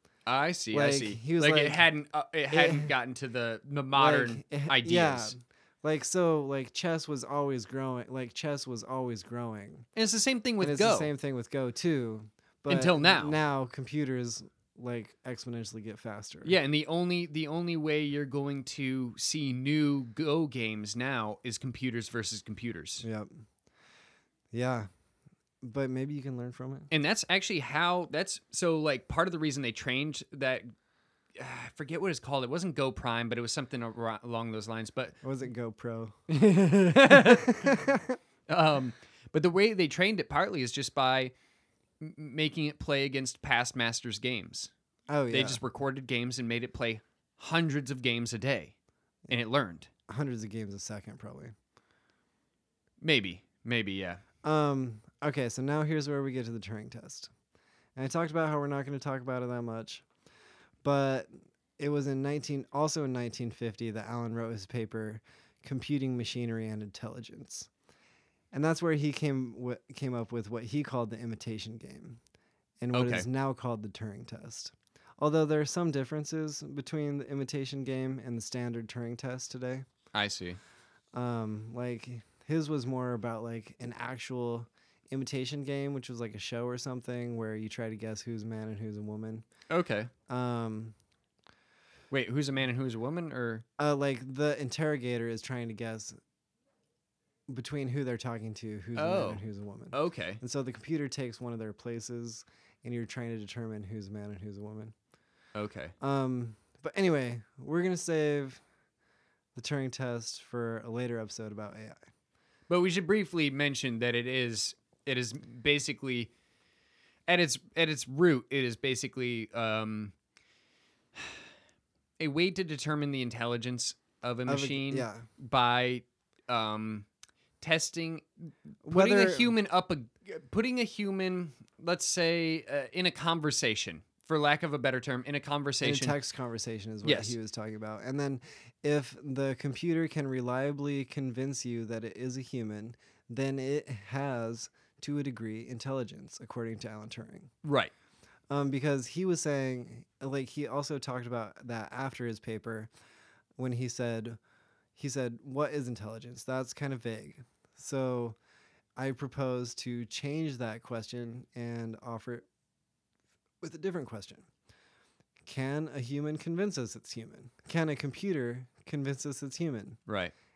I see. I Like, see. he was like, it like- hadn't uh, it hadn't gotten to the, the modern Like, it- ideas. yeah. like so like chess was always growing like chess was always growing And it's the same thing with and it's Go. the same thing with Go too. But Until now. now computers like exponentially get faster. Yeah, and the only the only way you're going to see new Go games now is computers versus computers. Yep. Yeah. but maybe you can learn from it. and that's actually how that's so like part of the reason they trained that uh, I forget what it's called. It wasn't Go Prime, but it was something ar- along those lines. But Or was it GoPro? um, but the way they trained it partly is just by m- making it play against past masters games. Oh yeah, They just recorded games and made it play hundreds of games a day, and it learned. hundreds of games a second probably. Maybe, maybe, yeah. Um. Okay, so now here's where we get to the Turing test, and I talked about how we're not going to talk about it that much, but it was in 19 also in 1950 that Allen wrote his paper, "Computing Machinery and Intelligence," and that's where he came w- came up with what he called the imitation game, and what is Okay. now called the Turing test. Although there are some differences between the imitation game and the standard Turing test today I see. um like his was more about like an actual imitation game which was like a show or something where you try to guess who's man and who's a woman Okay. um Wait, who's a man and who's a woman, or uh like the interrogator is trying to guess between who they're talking to who's a man Oh. and who's a woman okay? and so the computer takes one of their places and you're trying to determine who's a man and who's a woman Okay. um but anyway we're gonna save the turing test for a later episode about ai But we should briefly mention that it is it is basically at its at its root it is basically um, a way to determine the intelligence of a Of a- machine yeah by um, testing whether putting a human up a putting a human let's say uh, in a conversation for lack of a better term in in a a conversation text conversation is what Yes. he was talking about. And then if the computer can reliably convince you that it is a human, then it has to a degree intelligence according to Alan Turing. right Um, because he was saying like he also talked about that after his paper when he said he said what is intelligence? That's kind of vague. So I propose to change that question and offer it with a different question. Can a human convince us it's human? Can a computer convince us it's human? right